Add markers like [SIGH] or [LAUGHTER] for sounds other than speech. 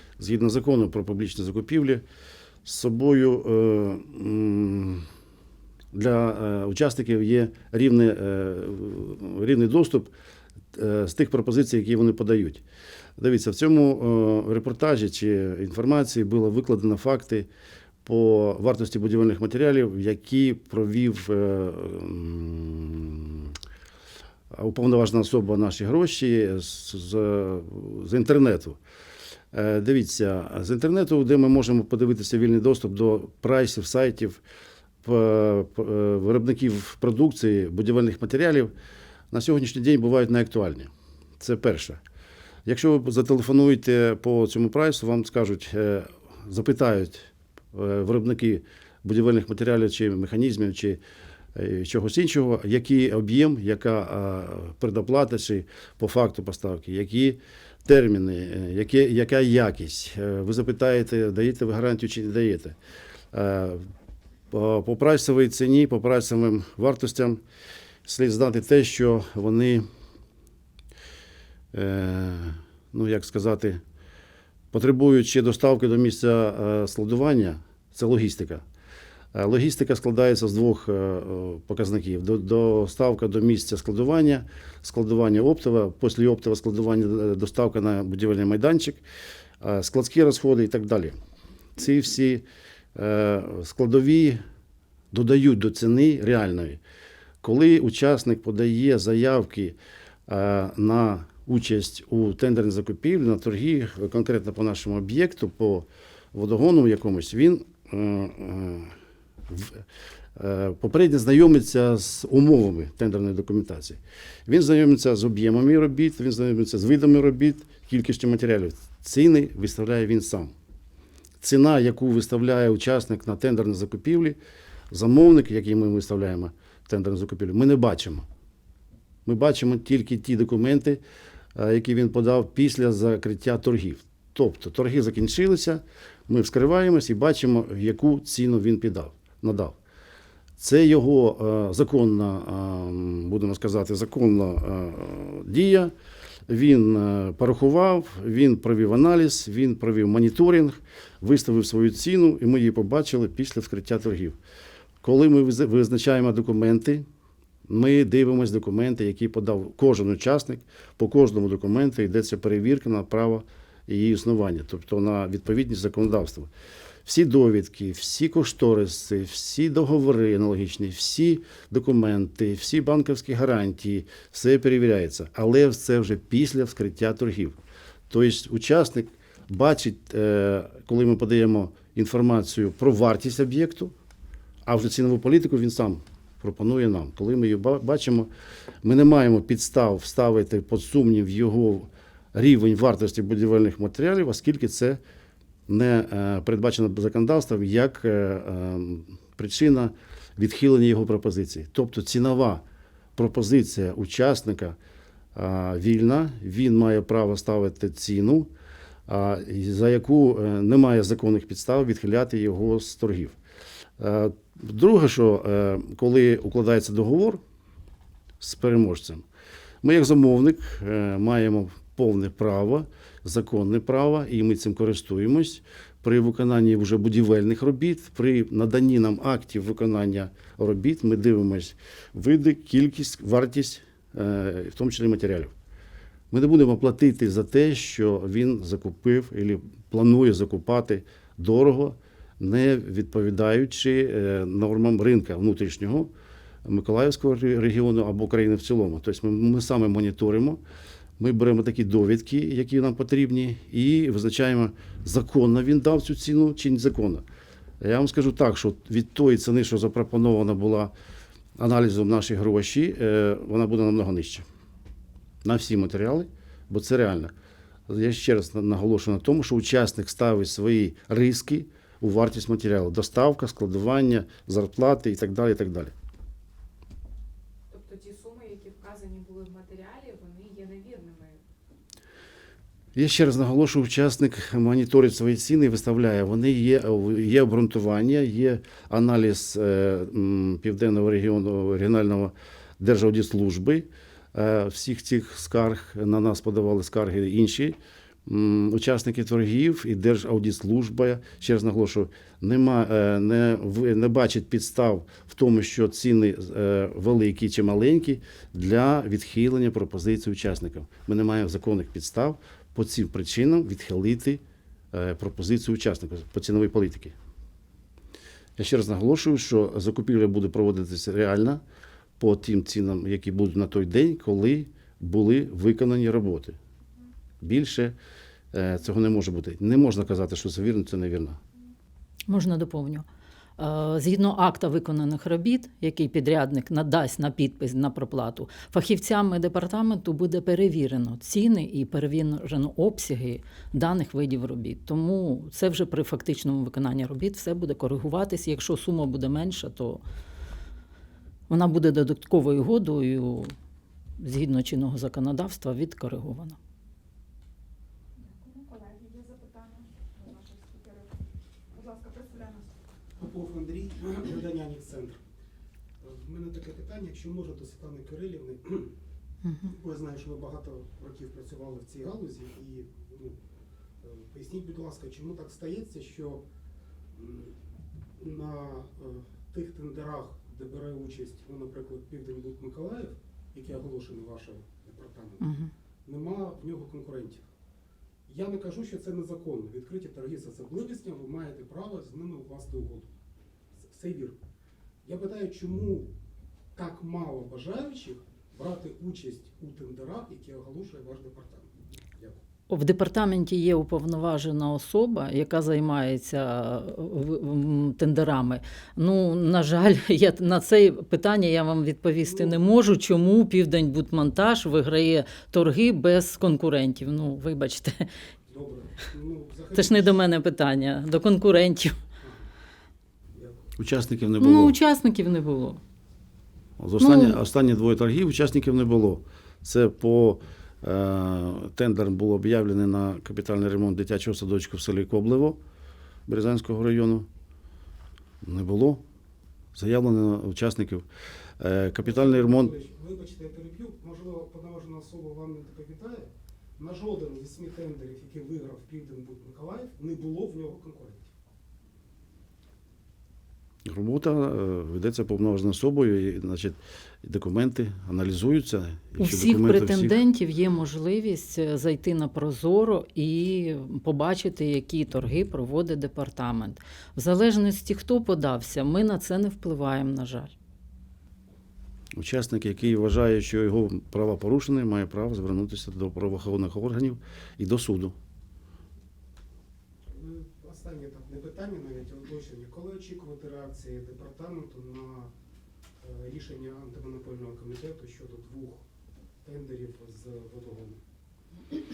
згідно закону про публічні закупівлі, з собою е, для е, учасників є рівний, рівний доступ з тих пропозицій, які вони подають. Дивіться, в цьому е, репортажі чи інформації було викладено факти по вартості будівельних матеріалів, які провів е, уповноважена особа наші гроші з, з, інтернету. Е, Дивіться, з інтернету, де ми можемо подивитися вільний доступ до прайсів, сайтів, е, виробників продукції, будівельних матеріалів, на сьогоднішній день бувають неактуальні. Це перше. Якщо ви зателефонуєте по цьому прайсу, вам скажуть, е, запитають е, виробники будівельних матеріалів чи механізмів, чи е, чогось іншого, який об'єм, яка предоплата чи по факту поставки, які терміни, яке, яка якість. Ви запитаєте, даєте ви гарантію чи не даєте. По прайсовій ціні, по прайсовим вартостям слід знати те, що вони, е, ну як сказати, потребують ще доставки до місця е, складування, це логістика. Е, Логістика складається з двох показників: доставка до місця складування, складування оптове, після оптового складування доставка на будівельний майданчик, складські розходи і так далі. Ці всі складові додають до ціни реальної. Коли учасник подає заявки е, на участь у тендерній закупівлі, на торги, конкретно по нашому об'єкту, по водогону якомусь, він е, е, попередньо знайомиться з умовами тендерної документації. Він знайомиться з об'ємами робіт, він знайомиться з видами робіт, кількістю матеріалів. Ціни виставляє він сам. Ціна, яку виставляє учасник на тендерній закупівлі, замовник, який ми виставляємо тендерну закупівлю, ми не бачимо. Ми бачимо тільки ті документи, е, які він подав після закриття торгів. Тобто торги закінчилися, ми вскриваємось і бачимо, яку ціну він піддав, надав. Це його е, законна, е, будемо сказати, законна дія. Він порахував, він провів аналіз, він провів моніторинг, виставив свою ціну, і ми її побачили після вскриття торгів. Коли ми визначаємо документи, ми дивимося документи, які подав кожен учасник. По кожному документу йдеться перевірка на право її існування, тобто на відповідність законодавства. Всі довідки, всі кошториси, всі договори аналогічні, всі документи, всі банківські гарантії, все перевіряється. Але це вже після вскриття торгів. Тобто учасник бачить, е, коли ми подаємо інформацію про вартість об'єкту, а вже цінову політику він сам пропонує нам. Коли ми її бачимо, ми не маємо підстав вставити під сумнів його рівень вартості будівельних матеріалів, оскільки це не е, передбачено законодавством як е, е, причина відхилення його пропозиції. Тобто цінова пропозиція учасника вільна, він має право ставити ціну, за яку немає законних підстав відхиляти його з торгів. Е, Друге, що е, коли укладається договор з переможцем, ми, як замовник, е, маємо повне право, законне право, і ми цим користуємось при виконанні вже будівельних робіт, при наданні нам актів виконання робіт, ми дивимось види, кількість, вартість, в тому числі матеріалів. Ми не будемо платити за те, що він закупив або планує закупати дорого, не відповідаючи е, нормам ринка внутрішнього Миколаївського регіону або країни в цілому. Тобто ми, ми саме моніторимо, ми беремо такі довідки, які нам потрібні, і визначаємо, законно він дав цю ціну чи незаконно. Я вам скажу так, що від тої ціни, що запропонована була аналізом наші гроші, е, вона буде намного нижча на всі матеріали, бо це реально. Я ще раз наголошую на тому, що учасник ставить свої риски у вартість матеріалу: доставка, складування, зарплати і так далі. І так далі. Тобто ті суми, які вказані були в матеріалі, вони є невірними. Я ще раз наголошую, учасник моніторить свої ціни і виставляє. Вони є, є обґрунтування, є аналіз е, м, Південного регіону регіонального Держаудитслужби. Е, Всіх цих скарг на нас подавали скарги інші учасники торгів і Держаудитслужба. Ще раз наголошую, нема, е, не, не бачить підстав в тому, що ціни е, великі чи маленькі для відхилення пропозицій учасників. Ми не маємо законних підстав по цим причинам відхилити е, пропозицію учасників по ціновій політики. Я ще раз наголошую, що закупівля буде проводитися реально по тим цінам, які будуть на той день, коли були виконані роботи. Більше цього не може бути. Не можна казати, що це вірно, це невірно. Можна доповню. Е, Згідно акта виконаних робіт, який підрядник надасть на підпис на проплату, фахівцями департаменту буде перевірено ціни і перевірено обсяги даних видів робіт. Тому це вже при фактичному виконанні робіт все буде коригуватися. Якщо сума буде менша, то вона буде додатковою угодою згідно чинного законодавства відкоригована. Дякую. Колеги, є запитання до наших спікерів? Будь ласка, представляй нас. Попов Андрій, видання «Нікцентр». В мене таке питання, якщо можна, до Світлани Кирилівни. Бо я знаю, що ви багато років працювали в цій галузі, і ну, е, поясніть, будь ласка, чому так стається, що на е, тих тендерах, де бере участь, ну, наприклад, Південбуд Миколаїв, який оголошений вашим департаментом, нема в нього конкурентів. Я не кажу, що це незаконно. Відкриті торги з особливістю, ви маєте право з ними укласти угоду. Це- Це вір. Я питаю, чому так мало бажаючих брати участь у тендерах, які оголошує ваш департамент? Дякую. В департаменті є уповноважена особа, яка займається е, тендерами. Ну, на жаль, [LAUGHS] я на це питання я вам відповісти не можу. Чому Південь Будмонтаж виграє торги без конкурентів? Ну, вибачте, Добре. Ну, взагалі- це ж не до мене питання, до конкурентів. Дякую. Учасників не було. Ну, учасників не було. З останні, Ну- останні двоє торгів учасників не було. Це по е, тендер було об'явлений на капітальний ремонт дитячого садочку в селі Коблево Березанського району. Не було. Заявлено на учасників. Е, капітальний ремонт. Вибачте, я переб'ю. Можливо, повноважена особа вам не доповідає. На жоден зі семи тендерів, який виграв Південбуд Миколаїв, не було в нього конкурентів. Робота е, ведеться повноваженою особою, і, значить, документи аналізуються. У всіх претендентів є можливість е, зайти на Прозоро і побачити, які торги проводить департамент. В залежності, хто подався, ми на це не впливаємо, на жаль. Учасник, який вважає, що його права порушені, має право звернутися до правоохоронних органів і до суду. Ну, Останнє так не питання, навіть а уточнення. Коли очікувати реакції департаменту на е, рішення антимонопольного комітету щодо двох тендерів з водогону?